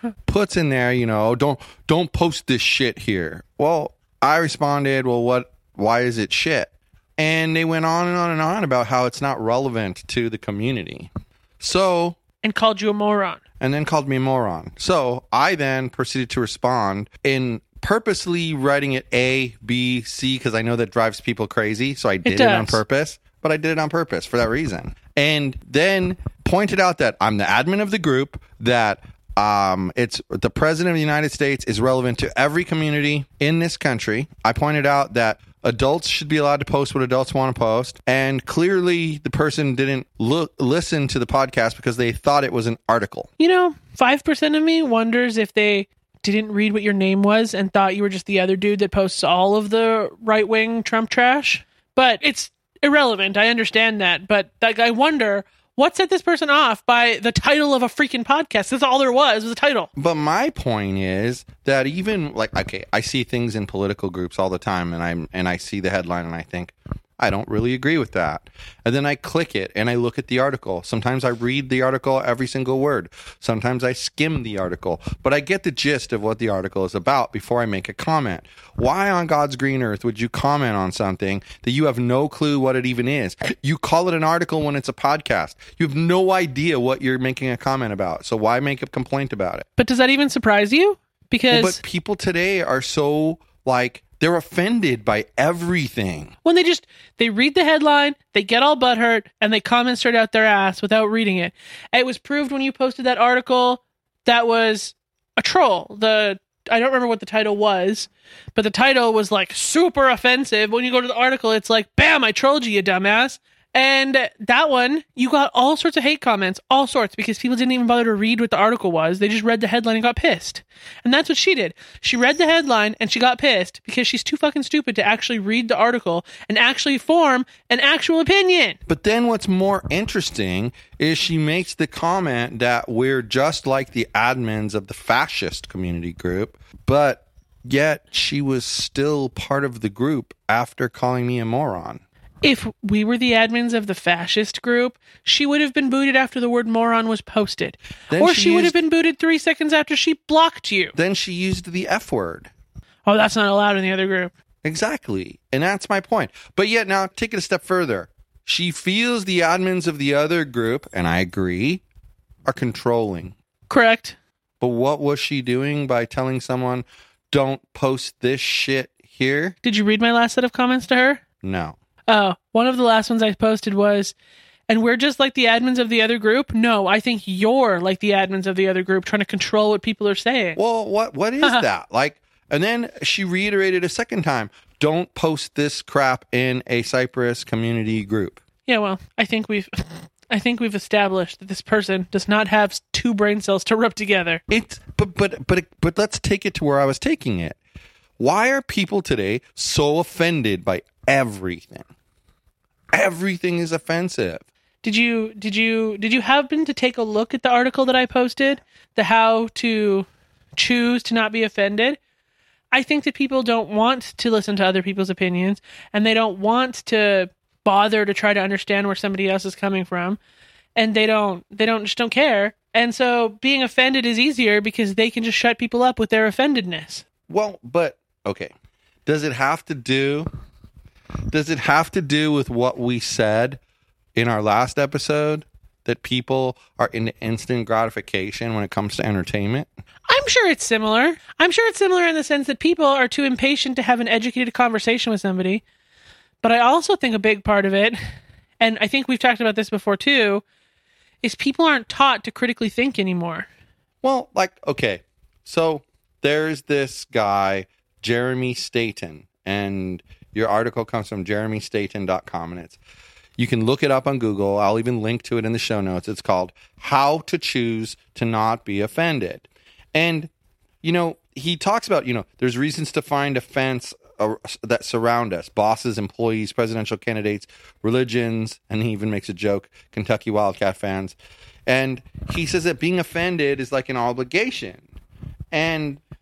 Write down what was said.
puts in there, you know, don't don't post this shit here. Well, I responded, well, what why is it shit? And they went on and on and on about how it's not relevant to the community. So And called you a moron. and then called me a moron. So I then proceeded to respond in purposely writing it A, B, C, because I know that drives people crazy. So I did it, on purpose, but I did it on purpose for that reason. And then pointed out that I'm the admin of the group, that um, it's the president of the United States is relevant to every community in this country. I pointed out that adults should be allowed to post what adults want to post, and clearly the person didn't look listen to the podcast because they thought it was an article. You know, 5% of me wonders if they didn't read what your name was and thought you were just the other dude that posts all of the right wing Trump trash. But it's irrelevant. I understand that. But like, I wonder what set this person off by the title of a freaking podcast. That's all there was, was a title. But my point is that even like okay, I see things in political groups all the time and I'm and I see the headline and I think I don't really agree with that. And then I click it and I look at the article. Sometimes I read the article every single word. Sometimes I skim the article, but I get the gist of what the article is about before I make a comment. Why on God's green earth would you comment on something that you have no clue what it even is? You call it an article when it's a podcast. You have no idea what you're making a comment about. So why make a complaint about it? But does that even surprise you? Because Well, but people today are so like they're offended by everything. when they just they read the headline, they get all butthurt, and they comment straight out their ass without reading it. It was proved when you posted that article that was a troll. The I don't remember what the title was, but the title was like super offensive. When you go to the article, it's like, "Bam! I trolled you, you dumbass." And that one, you got all sorts of hate comments, all sorts, because people didn't even bother to read what the article was. They just read the headline and got pissed. And that's what she did. She read the headline and she got pissed because she's too fucking stupid to actually read the article and actually form an actual opinion. But then what's more interesting is she makes the comment that we're just like the admins of the fascist community group, but yet she was still part of the group after calling me a moron. If we were the admins of the fascist group, she would have been booted after the word moron was posted. Then or she she, would used- have been booted three seconds after she blocked you. Then she used the F word. Oh, that's not allowed in the other group. Exactly. And that's my point. But yet now take it a step further. She feels the admins of the other group, and I agree, are controlling. Correct. But what was she doing by telling someone, don't post this shit here? Did you read my last set of comments to her? No. Oh, one of the last ones I posted was and we're just like the admins of the other group. No, I think you're like the admins of the other group trying to control what people are saying. Well, what what is that? Like and then she reiterated a second time, don't post this crap in a Cypress community group. Yeah, well, I think we've I think we've established that this person does not have two brain cells to rub together. It's but but but but let's take it to where I was taking it. Why are people today so offended by everything? Everything is offensive. Did you did you did you happen to take a look at the article that I posted? The how to choose to not be offended? I think that people don't want to listen to other people's opinions and they don't want to bother to try to understand where somebody else is coming from and they don't they don't just don't care. And so being offended is easier because they can just shut people up with their offendedness. Well, but okay. Does it have to do does it have to do with what we said in our last episode that people are into instant gratification when it comes to entertainment? I'm sure it's similar. I'm sure it's similar in the sense that people are too impatient to have an educated conversation with somebody. But I also think a big part of it, and I think we've talked about this before too, is people aren't taught to critically think anymore. Well, like, okay. So there's this guy, Jeremy Statton, and your article comes from jeremystatton.com and it's you can look it up on Google. I'll even link to it in the show notes. It's called How to Choose to Not Be Offended. And you know, he talks about, you know, there's reasons to find offense that surround us bosses, employees, presidential candidates, religions, and he even makes a joke Kentucky Wildcat fans. And he says that being offended is like an obligation. And